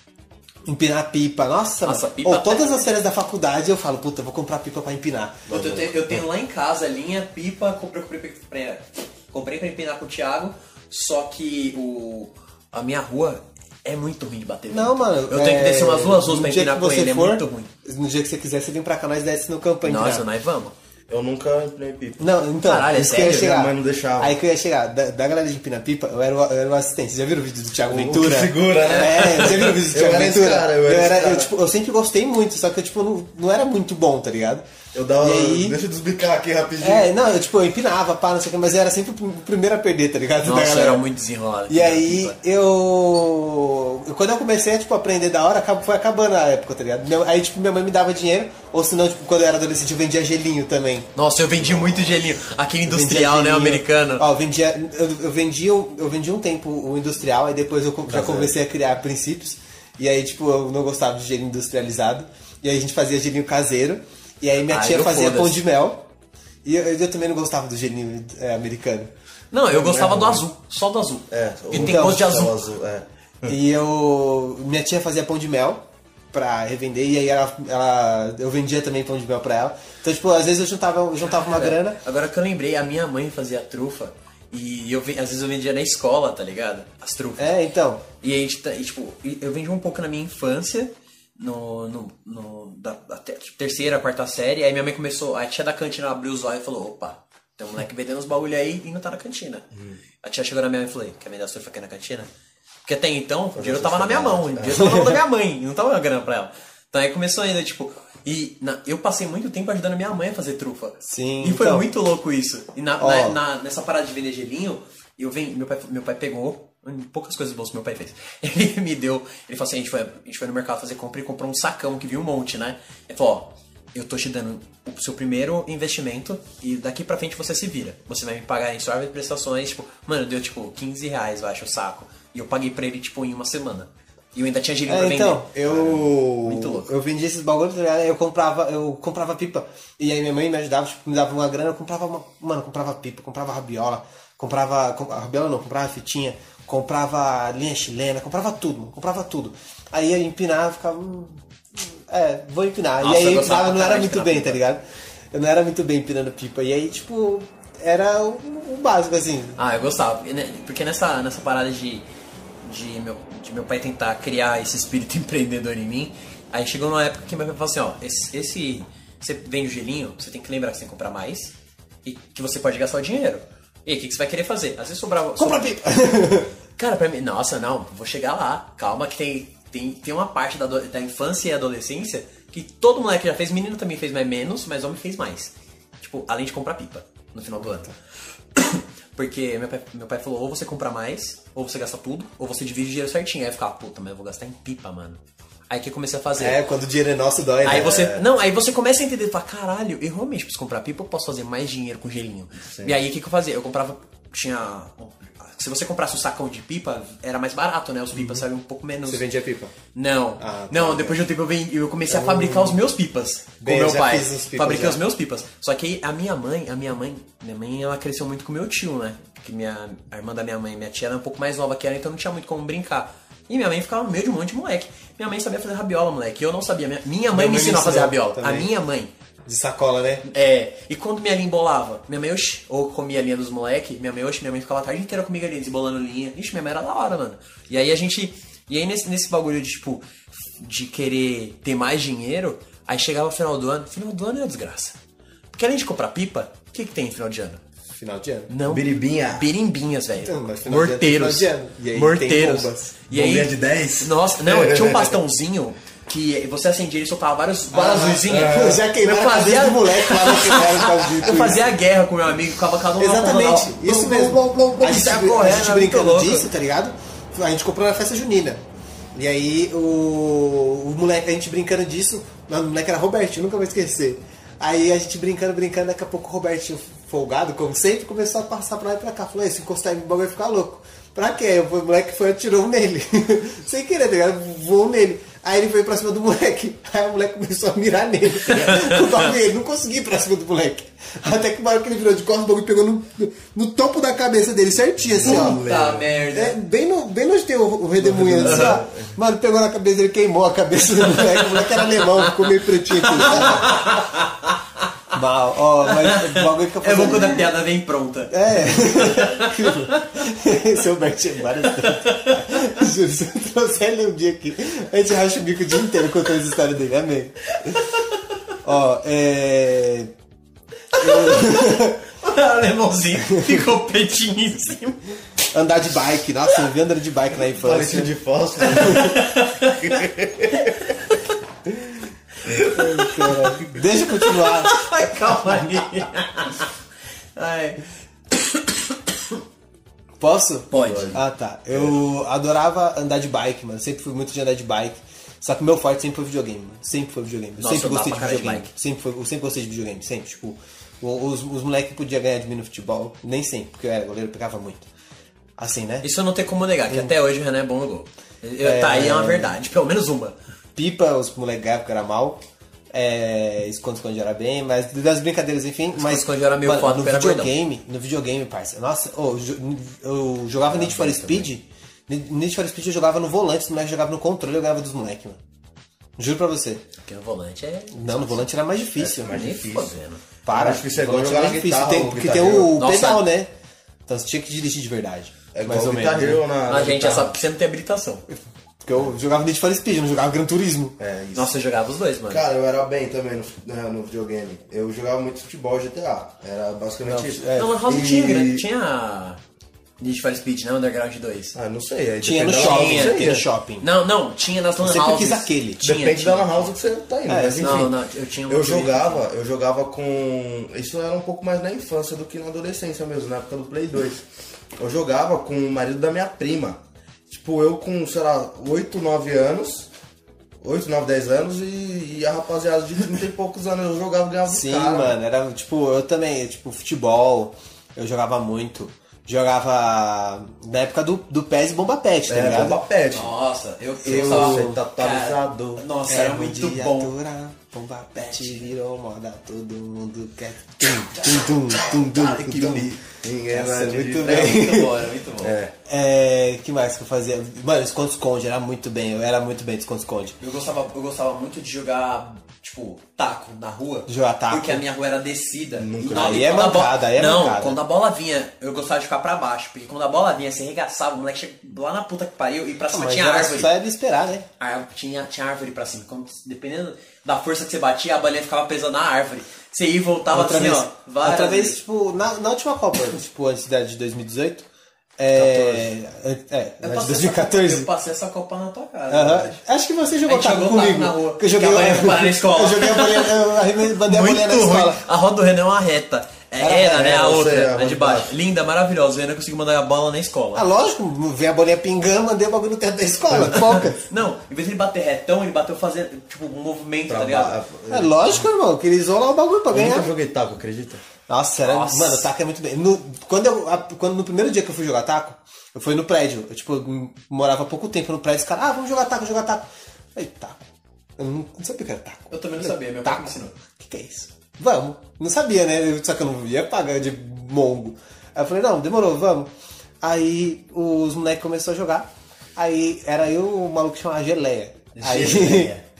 Empinar pipa, nossa, Nossa, mano. pipa é- Ou até- todas as férias da faculdade eu falo, puta, eu vou comprar pipa pra empinar. Puta, eu, tenho, eu tenho lá em casa linha, pipa, comprei, comprei, pra- comprei pra empinar com o Thiago, só que o, a minha rua é muito ruim de bater. Não, vento. mano. é, Eu tenho que descer umas duas ruas pra empinar com ele, você é for, muito ruim. No dia que você quiser, você vem pra cá, nós desce no campo pra Nossa, empinar. nós vamos. Eu nunca empinei pipa. Não, então, Caralho, é isso que eu ia sério? chegar. Minha mãe não deixava. Aí que eu ia chegar, da, da galera de Pina Pipa, eu era, o, eu era o assistente. Vocês já viram o vídeo do Thiago que Ventura? segura, né? É, você viu o vídeo do Eu Thiago era esse Ventura? cara, eu era esse eu, cara. tipo, eu sempre gostei muito, só que eu, tipo, não, não era muito bom, tá ligado? Eu dava. E aí- Deixa eu desbicar aqui rapidinho. É, não, eu, tipo, eu empinava, pá, não sei o que, mas eu era sempre o primeiro a perder, tá ligado? Da Nossa, galera. era muito desenrolado. E aí eu. eu- Quando eu comecei a tipo, aprender da hora, acab- foi acabando a época, tá ligado? Meu- Aí tipo, minha mãe me dava dinheiro, ou senão, tipo, quando eu era adolescente, eu vendia gelinho também. Nossa, eu vendi muito gelinho. Aquele Eu vendia industrial, né, gelinho. americano. Ó, eu vendia. Eu, eu vendi, eu, eu vendi um tempo o industrial, aí depois eu co- Tá já comecei a criar princípios. E aí, tipo, eu não gostava de gelinho industrializado. E aí a gente fazia gelinho caseiro. E aí minha Ai, tia eu fazia pão foda-se. de mel. E eu, eu também não gostava do gelinho é, americano. Não, eu gostava do azul, só do azul. É, e o- tem gosto de tava azul. é. Hum. E eu. Minha tia fazia pão de mel pra revender, e aí ela, ela- eu vendia também pão de mel pra ela. Então, tipo, às vezes eu juntava, eu juntava É. uma grana. Agora que eu lembrei, a minha mãe fazia trufa e eu ve- às vezes eu vendia na escola, tá ligado? As trufas. É, então. E a gente tá, e, tipo, e eu vendi um pouco na minha infância, no, no, no- da, da te- tipo, terceira, quarta série, aí minha mãe começou, a tia da cantina abriu os olhos e falou, opa, tem um moleque vendendo os bagulho aí e não tá na cantina. Hum. A tia chegou na minha mãe e falou, quer vender a surfa aqui na cantina? Porque até então, o dinheiro tava na minha mão, o dinheiro tava na mão da minha mãe, não tava grana pra ela. Então aí começou ainda, tipo... E na- eu passei muito tempo ajudando minha mãe a fazer trufa. Sim, E foi então. muito louco isso. E na, Ó. na- na- nessa parada de vender gelinho, eu ven- meu, pai, meu pai pegou poucas coisas boas que meu pai fez. Ele me deu, ele falou assim: a gente, foi, a gente foi no mercado fazer compra e comprou um sacão que viu um monte, né? Ele falou: ó, eu tô te dando o seu primeiro investimento e daqui pra frente você se vira. Você vai me pagar em suas prestações. Tipo, mano, deu tipo 15 reais, eu acho, o saco. E eu paguei pra ele, tipo, em uma semana. E eu ainda tinha gelinho É, pra então, vender. É, eu. muito louco. Eu vendia esses bagulhos, tá ligado? eu comprava, eu comprava pipa. E aí minha mãe me ajudava, tipo, me dava uma grana, eu comprava uma. Mano, eu comprava pipa, comprava rabiola, comprava. com- Rabiola não, comprava fitinha, comprava linha chilena, comprava tudo, mano, comprava tudo. Aí eu empinava, ficava. hum, É, vou empinar. Nossa, e aí eu eu empinava, gostava pra não era caralho de muito empinar bem, pipa. tá ligado? Eu não era muito bem empinando pipa. E aí, tipo, era o, o básico, assim. Ah, eu gostava. porque, né, Porque nessa, nessa parada de, de, meu, de meu pai tentar criar esse espírito empreendedor em mim, aí chegou numa época que meu pai falou assim, ó, esse, esse- você vende o gelinho, você tem que lembrar que você tem que comprar mais e que você pode gastar o dinheiro. E aí, o que, que você vai querer fazer? Às vezes sobrava... Compra sobrava- pipa! Cara, pra mim, nossa, não, vou chegar lá. Calma que tem, tem, tem uma parte da, ado- da infância e adolescência que todo moleque já fez, menino também fez mais menos, mas homem fez mais. Tipo, além de comprar pipa no final do ano. Porque meu pai, meu pai falou, ou você compra mais, ou você gasta tudo, ou você divide o dinheiro certinho. Aí eu ficava, puta, mas eu vou gastar em pipa, mano. Aí que eu comecei a fazer. É, quando o dinheiro é nosso dói, Aí né? você. Não, aí você começa a entender, fala, caralho, eu realmente preciso comprar pipa, eu posso fazer mais dinheiro com gelinho. E aí o que, que eu fazia? Eu comprava. Tinha. Se você comprasse o sacão de pipa, era mais barato, né? Os pipas saíam um pouco menos. Uhum. Você vendia pipa. Não. Ah, tá, não, tá. depois de um tempo eu, vendi- eu comecei a fabricar os meus pipas com Bem, eu meu já pai. fiz os pipas Fabriquei já. os meus pipas. Só que a minha mãe, a minha mãe, minha mãe ela cresceu muito com meu tio, né? Porque minha a irmã da minha mãe, minha tia era um pouco mais nova que ela, então não tinha muito como brincar. E minha mãe ficava no meio de um monte de moleque. Minha mãe sabia fazer rabiola, moleque. Eu não sabia. Minha, minha mãe mãe me me ensinou a fazer ensinou rabiola. A também. minha mãe. De sacola, né? É, e quando minha linha embolava, minha mãe, oxi, ou comia a linha dos moleque, minha mãe, oxi, minha mãe ficava a tarde inteira comigo ali, desembolando linha. Ixi, minha mãe era da hora, mano. E aí a gente, e aí nesse, nesse bagulho de, tipo, de querer ter mais dinheiro, aí chegava o final do ano, final do ano é uma desgraça. Porque além de comprar pipa, o que que tem no final de ano? Final de ano. Não. Biribinha. Birimbinhas, velho. Então, mas final de ano tem Morteiros. final de ano. E aí tem Morteiros. bombas. E aí, Bombinha de 10? Nossa, não, tinha um bastãozinho que você acendia e ele soltava vários, Ah, várias luzinhas. Pô, já queimaram É. eu a cabeça fazia, do moleque lá no queimado por causa disso. eu fazia a guerra com meu amigo, ficava cada um Exatamente, apontando, ó, isso blum, mesmo. blum, blum, blum, a gente, tá saia a correndo, gente era muito brincando louco. disso, tá ligado? A gente comprou na festa junina. E aí o, o moleque, a gente brincando disso, o moleque era Robertinho, nunca vou esquecer. Aí a gente brincando, brincando, daqui a pouco o Robertinho, folgado, como sempre, começou a passar pra lá e pra cá. Falou, "Ei, se encostar em mim, o bagulho vai ficar louco. Pra quê? O moleque foi e atirou nele. Sem querer, tá ligado? Voou nele. Aí ele foi pra cima do moleque. Aí o moleque começou a mirar nele. tá Com o bagulho, ele não conseguia ir pra cima do moleque. Até que o hora que ele virou de costas, o bagulho pegou no, no topo da cabeça dele, certinho, assim, ó. Puta merda. É, bem, no, bem longe tem o, o redemoinho, assim, ó. Mano, pegou na cabeça dele, queimou a cabeça do moleque. O moleque era alemão, ficou meio pretinho aqui, sabe? Mal, ó, mas o bagulho que eu É bom quando a piada vem pronta. é. Seu Bert é várias tantas. Juro, se eu trouxer ele um dia aqui, a gente racha o bico o dia inteiro contando as histórias dele. Amém. Ó, é. O alemãozinho ficou pretinho em cima. Andar de bike. Nossa, eu vi andando de bike na infância. assim. Palitinho de fósforo. Caralho. Deixa eu continuar. Ai, calma aí. Ai. Posso? Pode. Ah, tá. Eu adorava andar de bike, mano. Sempre fui muito de andar de bike. Só que o meu forte sempre foi videogame, mano. Sempre foi videogame. Eu Nossa, sempre eu dava gostei de pra cara de videogame. sempre, foi, eu sempre gostei de videogame, sempre. Tipo, o- os, os moleques podiam ganhar de mim no futebol. Nem sempre, porque eu era goleiro, eu pegava muito. Assim, né? Isso eu não tenho como negar, que até hoje o Renan é bom no gol. Eu- Tá aí é uma verdade, pelo menos uma. Pipa, os moleques ganhavam porque era mal. É, esconde-esconde era bem, mas das brincadeiras, enfim. mas Esconde-esconde era meio mano, foda, no porque era gordão. videogame, no videogame, parça. Nossa, ô, jo- eu jogava Need for Speed. Need for Speed eu jogava no volante, os moleques jogavam no controle, eu ganhava dos moleques, mano. Juro pra você. Porque no volante é. Não, no volante era É mais difícil. mais Nem difícil. fodendo. Para, Acho que isso é no volante igual era jogar mais difícil. guitarra Tem- ou porque tem guitarra. o Nossa. pedal, né? Então você tinha que dirigir de verdade. É mais igual ou o menos. né? guitarreu na. A gente é só guitarra. porque você não tem habilitação. Porque eu jogava Need for Speed, eu não jogava Gran Turismo. É isso. Nossa, eu jogava os dois, mano. Cara, eu era bem também no, né, no- no videogame. Eu jogava muito futebol GTA. Era basicamente isso. é. não, Lan House E- tinha, gra- tinha Need for Speed, né? Underground 2. Ah, não sei. aí Tinha no depende da- shopping, né? não sei, tinha no é. shopping. Não, não, tinha nas Lan Eu Houses. sempre quis aquele. Tinha, Depende tinha. da lan house que você tá indo. É, mas enfim. Não, não, eu tinha um Eu outro jogava, eu jogava com. Isso era um pouco mais na infância do que na adolescência mesmo, na época do Play 2. Eu jogava com o marido da minha prima. Tipo, eu com, sei lá, 8, 9 anos. 8, 9, 10 anos e, e a rapaziada de 30 e poucos anos eu jogava e ganhava do Sim, cara. mano, era tipo, eu também, tipo, futebol, eu jogava muito. Jeito. Jogava na época do, do PES e Bomba Pet, tá É, ligado? bomba pet. Nossa, eu Eu- gostava- tá atualizado. Cara, Nossa, um era muito de bom. aturar, Bomba Pet virou moda, todo mundo quer. Tum, tum, tum, tum, Cara, tum, que tum, li- Ninguém Nossa, vai muito adivinhar. Era bem. muito bom, era muito bom. É. É, que mais que eu fazia? Mano, esconde-esconde, era muito bem, eu era muito bem de esconde-esconde. Eu gostava, eu gostava muito de jogar, tipo, taco na rua. Jogar taco. Porque a minha rua era descida. Nunca. Aí é mancada, aí é Não, mancada. quando a bola vinha, eu gostava de ficar pra baixo. Porque quando a bola vinha, você arregaçava, o moleque chegava lá na puta que pariu e pra cima Ah, Mas tinha era árvore. só era esperar, né? A- tinha, tinha árvore pra cima. Quando- dependendo da força que você batia, a bolinha ficava presa na árvore. Você ia e voltava outra assim, vez, ó. Várias outra vez, vezes. tipo, na, na última Copa, tipo, antes da de 2018. É. É, Eu na de passei essa- 2014. Eu passei essa copa na tua né, casa. Aham. eu acho. Acho que você jogou A gente taco jogou taco comigo. na rua. Que eu joguei Que a bolinha eu- ficou lá na escola. Eu joguei a bolinha, eu arremessei- mandei a bolinha na ruim. escola. A roda do Renan é uma reta. É, Ana, né? A você, outra, a a de baixo. Linda, maravilhosa. Eu não conseguiu mandar a bola na escola. Ah, lógico, ver a bolinha pingando, mandei o bagulho no teto da escola. Foca. Não, em vez de ele bater retão, ele bateu fazendo, tipo, um movimento, tá ligado? É lógico, irmão, que eles lá o bagulho pra Eu nunca ganhar. joguei taco, acredita? Nossa, era, Nossa. mano, o taco é muito bem. No, quando, eu, a- quando no primeiro dia que eu fui jogar taco, eu fui no prédio. Eu, tipo, m- morava há pouco tempo no prédio, os caras, ah, vamos jogar taco, jogar taco. Eu falei, taco. Eu não, não sabia o que era taco. Eu também não sabia, meu pai taco. me ensinou. O que, que é isso? Vamos. Não sabia, né? Eu- Só que eu não ia pagar de mongo. Aí eu falei, não, demorou, vamos. Aí os moleques começaram a jogar. Aí era eu, o maluco que chamava Geleia. Aí, Geleia.